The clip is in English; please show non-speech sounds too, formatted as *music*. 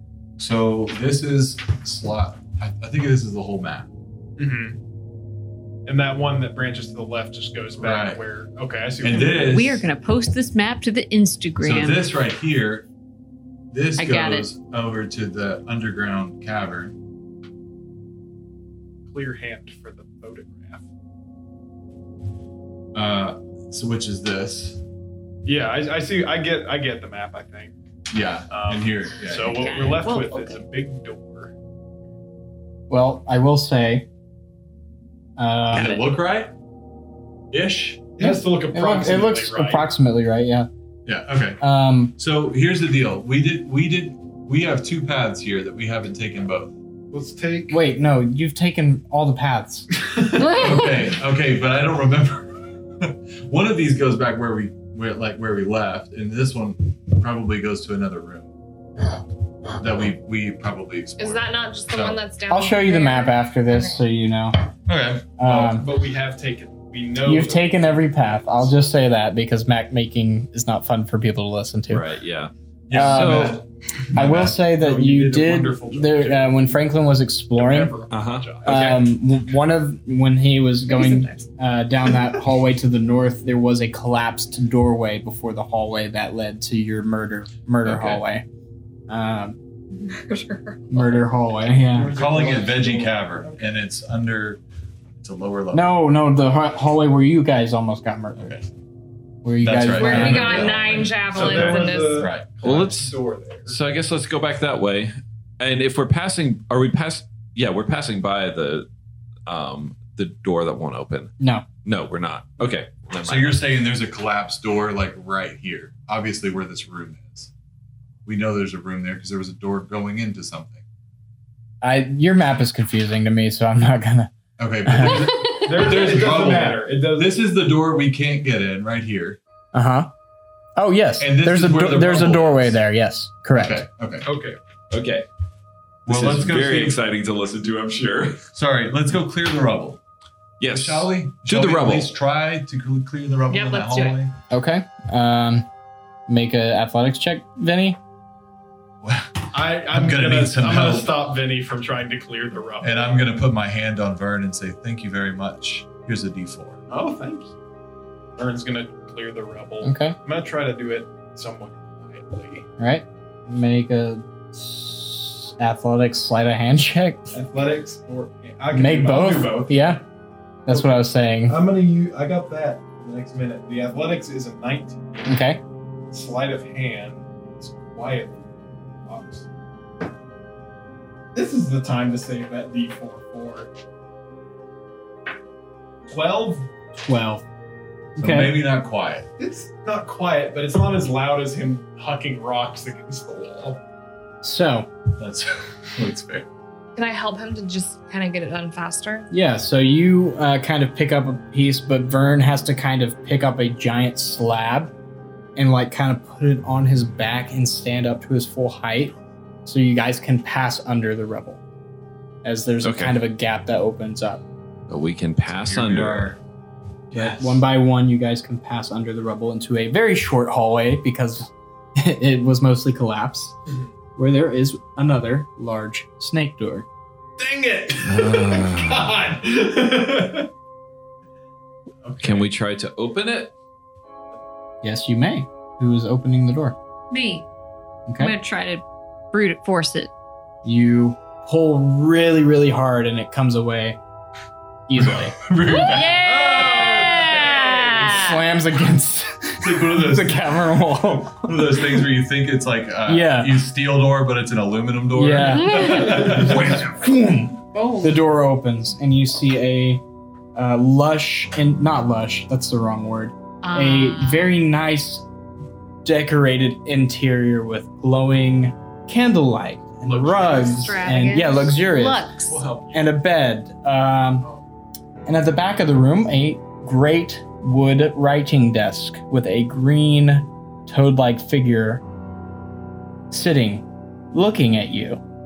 So this is slot. I, I think this is the whole map. Mm-hmm. And that one that branches to the left just goes back Right. where. Okay, I see. What And you're- this. We are going to post this map to the Instagram. So this right here, this I got goes over to the underground cavern. clear hand for the photograph. Uh, so which is this? Yeah, I, I see. I get. I get the map. I think. Yeah, Um, and here. Yeah. so what Okay. we're left Well, with is okay. a big door. Well, I will say. Uh, Did it look right? Ish. It has to look it, look, approximately it looks right. approximately right, yeah. Yeah. Okay. Um, So here's the deal. We did. We did. We have two paths here that we haven't taken both. Let's take. wait, no, you've taken all the paths. *laughs* okay, okay, but I don't remember. *laughs* one of these goes back where we where like where we left, and this one probably goes to another room that we we probably explored. Is that not just the So- one that's down? I'll show you the there? map after this so you know. okay? Well, Um, but we have taken. We know you've that- taken every path. I'll just say that because map making is not fun for people to listen to. Right, yeah. Yeah. Um, so I will say that No, you, you did a did, wonderful job. there, uh, when Franklin was exploring. Ever. Uh-huh. Job. Um, w- one of when he was going Sometimes. uh, down *laughs* that hallway to the north, there was a collapsed doorway before the hallway that led to your murder murder Okay. hallway. Um, murder hallway, yeah. we're calling it Veggie Cavern, and it's under it's a lower level. No, no, the ha- hallway where you guys almost got murdered. Okay. Where you That's guys right. were Where we Yeah. got Yeah. nine So javelins there and was this. a Right. Well, let's. door there. So I guess let's go back that way. And if we're passing, are we pass? Yeah, we're passing by the, um, the door that won't open. No. No, we're not. Okay. never So mind. you're saying there's a collapsed door like right here, obviously where this room is. We know there's a room there because there was a door going into something. I your map is confusing to me, so I'm not gonna. Okay, but *laughs* there's- There, There's it doesn't rubble. matter. It does. This is the door we can't get in right here. Uh huh. Oh yes, And this there's is a where do- the there's a rubble doorway is. there. Yes, correct. Okay. Okay. Okay. okay. Well, this let's is go very see- exciting to listen to. I'm sure. Sorry. Let's go clear the rubble. Yes. Shall we? Do Shall the we rubble. At least try to cl- clear the rubble Yeah, in that let's do it. hallway. Okay. Um, make a athletics check, Vinny. I, I'm, I'm gonna need some I'm gonna help. stop Vinny from trying to clear the rubble. And I'm gonna put my hand on Vern and say, "Thank you very much." Here's a D4. Oh, thank you. Vern's gonna clear the rubble. Okay. I'm gonna try to do it somewhat quietly. All right. Make a s- athletics sleight of hand check. Athletics or I can Make do- I'll both. do both. Yeah. That's what I was saying. I'm gonna use. I got that in the next minute. The athletics is a 19. Okay. Sleight of hand. It's quiet. Box. This is the time to save that D4 for 12. Twelve. So Okay. Maybe not quiet. It's not quiet, but it's not as loud as him hucking rocks against the wall. So That's *laughs* that's fair. Can I help him to just kind of get it done faster? yeah, so you uh, kind of pick up a piece, but Vern has to kind of pick up a giant slab and like kind of put it on his back and stand up to his full height, so you guys can pass under the rubble, as there's Okay. a kind of a gap that opens up. But we can pass Here we under. are. But Yes. one by one, you guys can pass under the rubble into a very short hallway because *laughs* it was mostly collapsed, where there is another large snake door. Dang it! Ah. *laughs* God! Can we try to open it? Yes, you may. Who is opening the door? Me. I'm Okay. going to try to brute force it. You pull really, really hard, and it comes away easily. It Yeah! slams against *laughs* It's like one of *laughs* those the cavern wall. *laughs* one of those things where you think it's like uh, Yeah. you steel door, but it's an aluminum door. *laughs* Yeah. *laughs* Oh. The door opens, and you see a uh, lush and not lush. That's the wrong word. Ah. a Uh, very nice decorated interior with glowing candlelight and Luxurious. rugs and yeah luxurious Lux. We'll help you. and a bed um, and at the back of the room a great wood writing desk with a green toad-like figure sitting looking at you